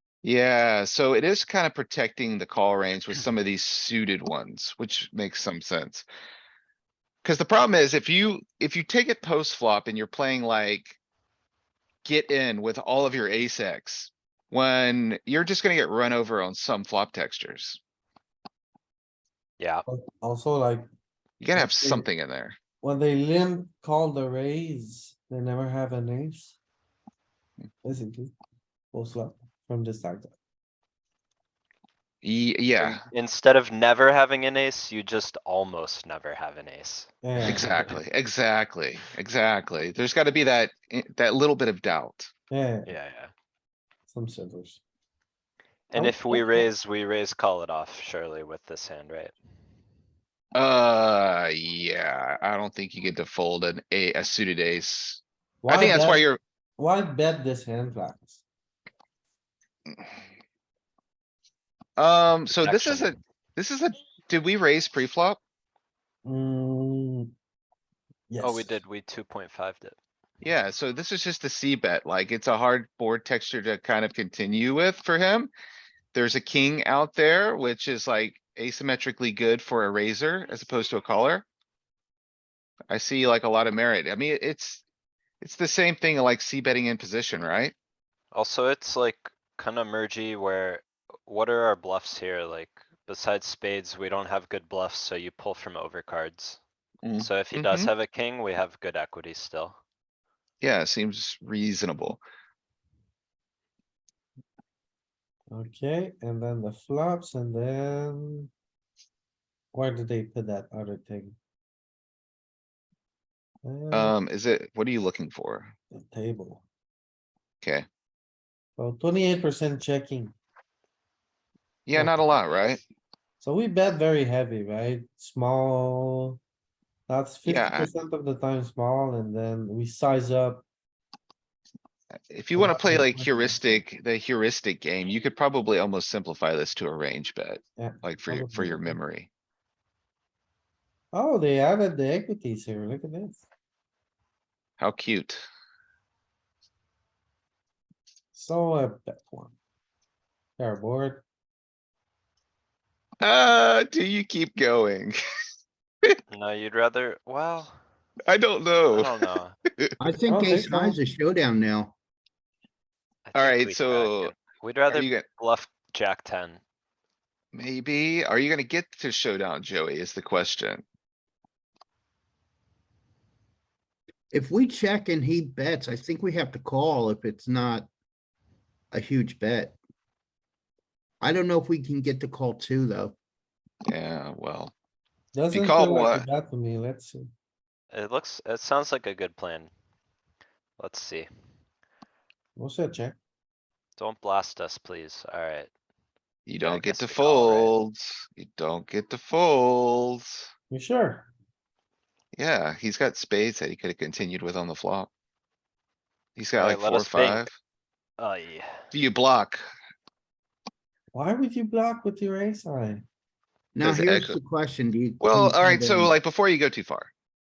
yeah, so it is kind of protecting the call range with some of these suited ones, which makes some sense. Cause the problem is if you, if you take it post flop and you're playing like. Get in with all of your ace X, when you're just gonna get run over on some flop textures. Yeah, But Also like You gotta have Okay. something in there. when they limp call the raise, they never have an ace. Basically, post flop from the start. Ye- in- Yeah, instead of never having an ace, you just almost never have an ace. Yeah. exactly, exactly, exactly. There's gotta be that, eh, that little bit of doubt. Yeah, Yeah, yeah. some servers. And Oh, if we okay. raise, we raise, call it off surely with this hand, right? Uh, yeah, I don't think you get to fold an a, a suited ace. I Why think that's why bet- you're, Why bet this hand flags? um, so this is a, Protection. this is a, did we raise pre-flop? Mm. Yes. Oh, we did, we two point five it. Yeah, so this is just a C bet, like it's a hard board texture to kind of continue with for him. There's a king out there, which is like asymmetrically good for a razor as opposed to a caller. I see like a lot of merit. I mean, it's, it's the same thing like C betting in position, right? Also, it's like kinda mergy where, what are our bluffs here? Like, besides spades, we don't have good bluffs, so you pull from overcards. Mm. So if he does Mhm. have a king, we have good equity still. Yeah, seems reasonable. Okay, and then the flops and then. Where did they put that other thing? Uh, Um, is it, what are you looking for? the table. Okay, So twenty-eight percent checking. yeah, Okay. not a lot, right? So we bet very heavy, right? Small. That's fifty Yeah, I- percent of the time small and then we size up. If you Well, wanna play that's like my thing. heuristic, the heuristic game, you could probably almost simplify this to a range bet. Yeah, Like for your, for probably. your memory. Oh, they added the equities here. Look at this. How cute. So I bet one. Pair board. Uh, do you keep going? No, you'd rather, well, I don't I know. don't know. I don't think think ace high's a showdown now. I think Alright, we jack so it. We'd Are rather you gonna, bluff jack ten. maybe, are you gonna get to showdown, Joey, is the question. If we check and he bets, I think we have to call if it's not a huge bet. I don't know if we can get the call too, though. Yeah, well, Doesn't call feel like a what? bet to me. Let's see. It looks, it sounds like a good plan. Let's see. We'll see a check. Don't blast us, please. Alright. you I don't get guess to we call, right? fold. You don't get to fold. You sure? Yeah, he's got spades that he could have continued with on the flop. He's got Alright, like let four, or us think. five. Oh, yeah. Do you block? Why would you block with your ace high? Now, Does here's echo- the question, do you? can Well, you alright, so combine- like before you go too far.